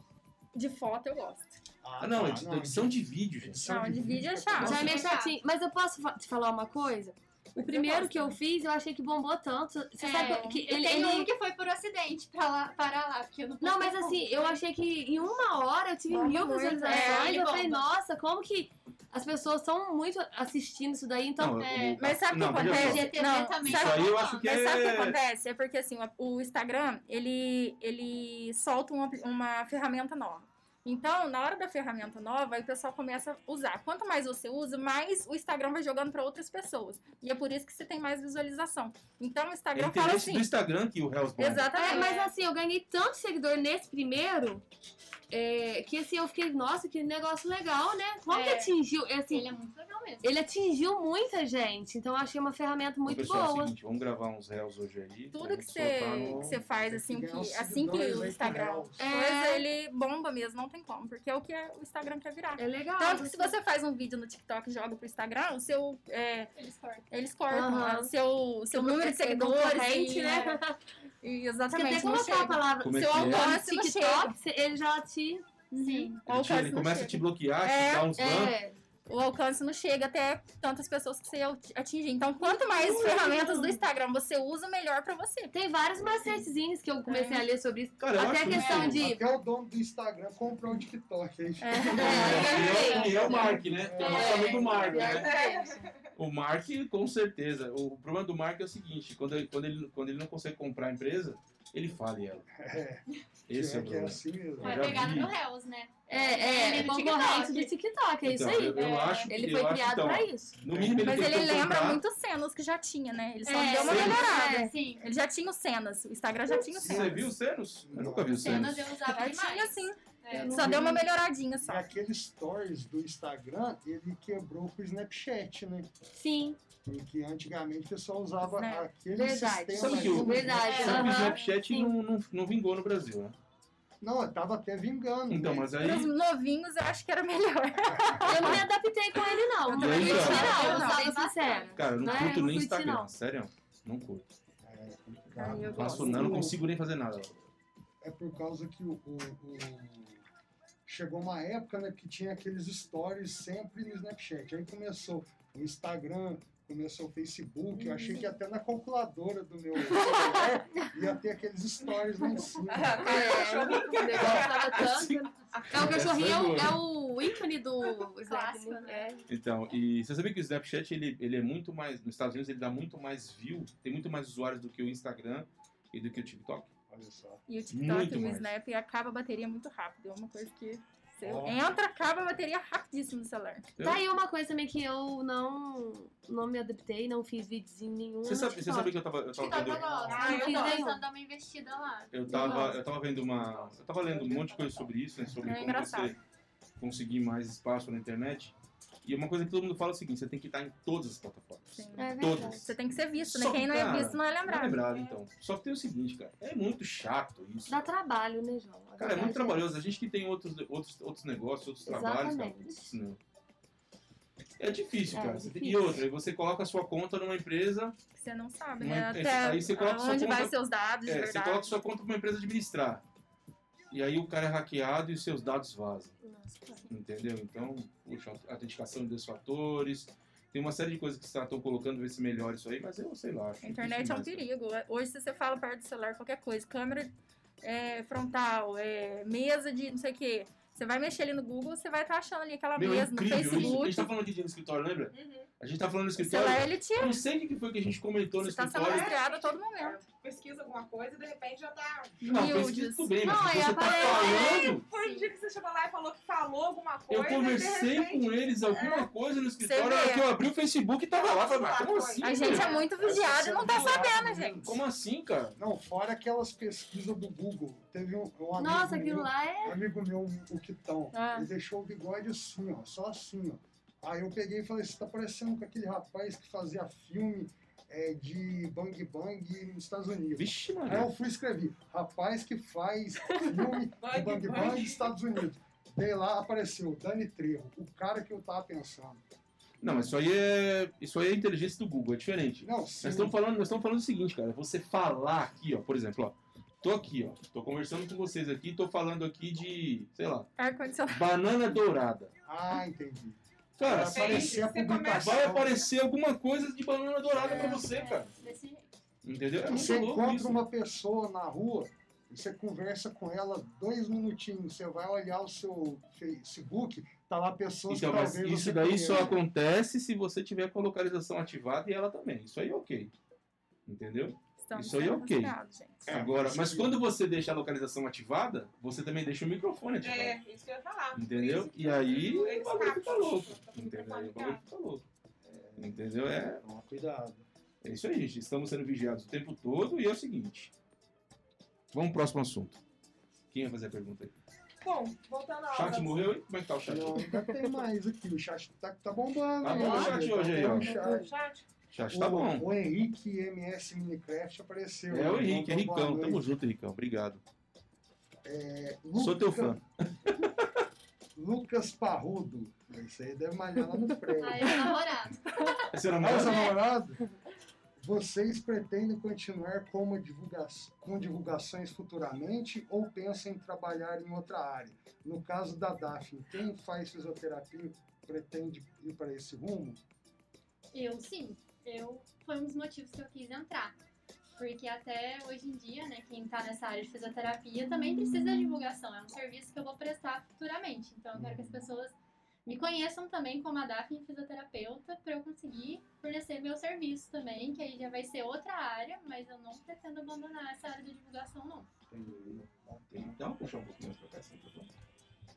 De foto eu gosto. Ah, não, Ah, tá, edi- edição de vídeo, gente. edição Não, de vídeo é chato. Já é bom. meio chatinho. Mas eu posso fa- te falar uma coisa? O primeiro gosto que eu fiz, eu achei que bombou tanto. Você sabe É, que eu ele. tenho ele- um que foi por acidente pra lá, para lá, porque eu não Não, postei mas assim, como. eu achei que em uma hora eu tive Bomba mil muito. visualizações. É, ele eu falei, bomba. nossa, como que as pessoas estão muito assistindo isso daí? Então, Não, é, o- mas sabe o não, que veja acontece? só. GTV é Não, também. Isso aí eu acho que Mas sabe o que é... acontece? É porque assim, o Instagram, ele, ele solta uma, uma ferramenta nova. Então, na hora da ferramenta nova, aí o pessoal começa a usar. Quanto mais você usa, mais o Instagram vai jogando para outras pessoas. E é por isso que você tem mais visualização. Então, o É né? Instagram fala interesse assim. do Instagram que o Hells bomba. É, Exatamente. mas assim, eu ganhei tanto seguidor nesse primeiro é, que assim, eu fiquei, nossa, que negócio legal, né? Como que É. atingiu? É, Assim, Ele ele... é muito legal mesmo. atingiu muita gente, então eu achei uma assim. ferramenta Então, muito pessoal, é o boa. seguinte, vamos gravar uns Hells hoje aí. pra Tudo que gente soltar você, no- né? que você faz, assim que, Ganhar uns assim que seguidores o aí com Instagram Hells. É, coisa, é. ele bomba mesmo, não tem como, porque é o que é- o Instagram quer virar. É legal. Tanto que se você faz um vídeo no TikTok e joga pro Instagram, o seu, é, Eles cortam. eles cortam Aham. né, o seu, o seu O número de número de seguidores, concorrente, e, né? é, e Você até exatamente. não colocar a chega. palavra Como é seu que é? alcance Não no chega. TikTok, você- ele já te. Sim. O Ele, te- ele alcance não começa a chega. te bloquear, assim, É, te dar uns ban. É, O alcance não chega até tantas pessoas que você ati- atingir. Então, quanto mais ferramentas do Instagram você usa, melhor pra você. tem vários macetezinhos que eu comecei a ler sobre isso. Cara, eu Até acho é a questão isso- É de- Até o dono do Instagram comprou um TikTok. Aí fica É, É, que é o Mark, né? É o nosso amigo Mark, né? É. O Mark, com certeza. O problema do Mark é o seguinte: quando ele, quando ele, quando ele não consegue comprar a empresa, ele fale ela. Esse é, o que é problema. assim mesmo. Eu Foi já pegado vi. no Hells, né? É, é, Ele concorrente TikTok. do TikTok, é isso Então, aí. Eu, eu acho que Ele eu foi acho, criado então, pra isso. No mínimo ele Mas tem ele que lembra comprar- muito cenas que já tinha, né? Ele só É, deu uma sim. melhorada. É, sim. Ele já tinha os cenas. O Instagram já tinha os Você cenas. viu o Senos? Eu nunca vi o Senos. Cenas eu Já usava tinha, assim, demais. sim. É. Só deu uma melhoradinha assim. E só. aquele stories do Instagram, ele quebrou com o Snapchat, né? Sim, Em que antigamente o pessoal usava Né? aquele Verdade. sistema. Sabe que ali, o- né? verdade. Sabe que o aham. Snapchat sim. não, não, não vingou no Brasil, né? Não, eu tava até vingando. Então, né? mas aí. Para os novinhos, eu acho que era melhor. eu não me adaptei com ele, não. Eu Não também não. não, Eu não, usei sendo bastante. sincera. Cara, eu não Não é curto nem muito Instagram, não. sério. Não curto. É, complicado. Ai, eu Faço gosto. nada, não consigo nem fazer nada. É por causa que o, o- o- chegou uma época né, que tinha aqueles stories sempre no Snapchat. Aí começou o Instagram, começou o Facebook. Eu Uhum. achei que até na calculadora do meu celular ia ter aqueles stories lá em cima. É, o negócio tava Assim. tanto. É o cachorrinho, é o- Essa é é o ícone do Snap. Clássico, né? É. Então, e você sabia que o Snapchat ele, ele é muito mais. Nos Estados Unidos ele dá muito mais view, tem muito mais usuários do que o Instagram e do que o TikTok. Olha só. E o TikTok Muito e o mais. Snap acaba a bateria muito rápido. É uma coisa que você Ó. entra, acaba a bateria rapidíssimo no celular. Eu- Tá aí uma coisa também que eu não, não me adaptei, não fiz videozinho nenhum. Você no sabe, você TikTok. sabe que eu tava. Eu tava TikTok é eu vendo, gosto. Ah, eu eu fiz gosto. tentando dar uma investida lá. eu tava, eu tava vendo uma. Eu tava lendo um monte de coisa sobre isso, né? Sobre É como engraçado. você conseguir mais espaço na internet. E uma coisa que todo mundo fala é o seguinte, você tem que estar em todas as plataformas. Sim. É Todas. Você tem que ser visto, né? Só Quem não é cara, visto não é Não lembrado. lembrava, então. Só que tem o seguinte, cara, é muito chato isso. Dá trabalho, né, João? A Cara, é muito verdade trabalhoso. A gente que tem outros, outros, outros negócios, outros trabalhos, cara. Exatamente. putz, não. É difícil, É, cara. é Você tem- E difícil. outra, aí você coloca a sua conta numa empresa. Que Você não sabe, Uma- né? é, Até aí você coloca sua onde vai conta- seus dados, de É, você verdade. coloca sua conta pra uma empresa administrar. E aí o cara é hackeado e os seus dados vazam. Nossa, cara. Entendeu? Então, puxa, autenticação dos fatores. Tem uma série de coisas que estão colocando, ver se melhora isso aí, mas eu sei lá. acho A internet é um difícil perigo. Hoje, se você fala perto do celular, qualquer coisa, câmera é, frontal, é, mesa de não sei o quê, você vai mexer ali no Google, você vai estar achando ali aquela Meu, é mesa no incrível isso. A Facebook. gente tá falando aqui de escritório, lembra? Uhum. A gente tá falando no O escritório. celular, ele te... Eu não sei o que foi que a gente comentou no Você tá sendo escritório. rastreado a todo momento. Pesquisa alguma coisa e de repente já tá. Não, Miúdos. pesquisa tudo bem, Não, mas se eu você tá falei- falando. Foi um dia que você chegou lá e falou que falou alguma coisa. Eu e de conversei repente- com eles alguma coisa no escritório, é. vê. a hora que eu abri o Facebook e tava lá, falei, mas como Nossa, assim? A gente é cara? muito vigiado e não tá sabendo, gente. Como assim, cara? Não, fora aquelas pesquisas do Google. Teve um, um amigo Nossa, meu, aquilo lá é. Um amigo meu, o Quitão, Ah. ele deixou o bigode assim, ó, só assim, ó. Aí eu peguei e falei, você tá parecendo com aquele rapaz que fazia filme é, de Bang Bang nos Estados Unidos. Vixe, Aí mano. eu fui e escrevi, rapaz que faz filme de Bang Bang Bang Bang. nos Estados Unidos. Dei lá, apareceu o Dani Trejo, o cara que eu tava pensando. Não, mas isso aí é. Isso aí é inteligência do Google, é diferente. Não, Nós sim. estamos falando, nós estamos falando o seguinte, cara. Você falar aqui, ó, por exemplo, ó. Tô aqui, ó. Tô conversando com vocês aqui, tô falando aqui de, sei lá, É, Ar-condicionado. banana dourada. Ah, entendi. Cara, É. Vai Sim, aparecer a você começa- publicação. vai aparecer alguma coisa de banana dourada pra você, É, cara. Desse jeito. Entendeu? É muito Você louco encontra isso. uma pessoa na rua, você conversa com ela dois minutinhos, você vai olhar o seu Facebook, tá lá pessoas Então, que mas talvez isso você daí conheça. só acontece se você tiver com a localização ativada e ela também. Isso aí é ok. Entendeu? Estamos Isso aí é sendo ok. rastreados, gente. É, Agora, isso mas aí. quando você deixa a localização ativada, você também deixa o microfone ativado. É, isso que eu ia falar. Entendeu? Isso que E aí eu ia o bagulho fica falar. louco. Tá tudo Entendeu? Aí o bagulho complicado. fica louco. Entendeu? É, Toma cuidado. é isso aí, gente. Estamos sendo vigiados o tempo todo e é o seguinte. Vamos pro próximo assunto. Quem vai fazer a pergunta aí? Bom, voltando O à chat aula. morreu, hein? Como é que tá o chat? Não, ainda tem mais aqui, o chat tá, tá bombando. Tá hein, bom o hoje, chat hoje aí, ó. bom o Voltando chat. ao chat. O chat tá O- bom. O Henrique MS Minecraft apareceu. É o Henrique, é Mandou boa Ricão. noite. Tamo junto, Ricão. Obrigado. É, Sou teu fã. Lucas Parrudo. Isso aí deve malhar lá no prédio. Aí é namorado. Você não né? Mas, mora? namorado, vocês pretendem continuar com, uma divulga- com divulgações futuramente ou pensam em trabalhar em outra área? No caso da Daphne, quem faz fisioterapia pretende ir para esse rumo? Eu sim. Eu foi um dos motivos que eu quis entrar. Porque até hoje em dia, né, quem tá nessa área de fisioterapia também precisa de divulgação. É um serviço que eu vou prestar futuramente. Então eu quero que as pessoas me conheçam também como a Daphne fisioterapeuta para eu conseguir fornecer meu serviço também, que aí já vai ser outra área, mas eu não pretendo abandonar essa área de divulgação não. Então, puxar um pouquinho mais pra cá, assim, tá bom?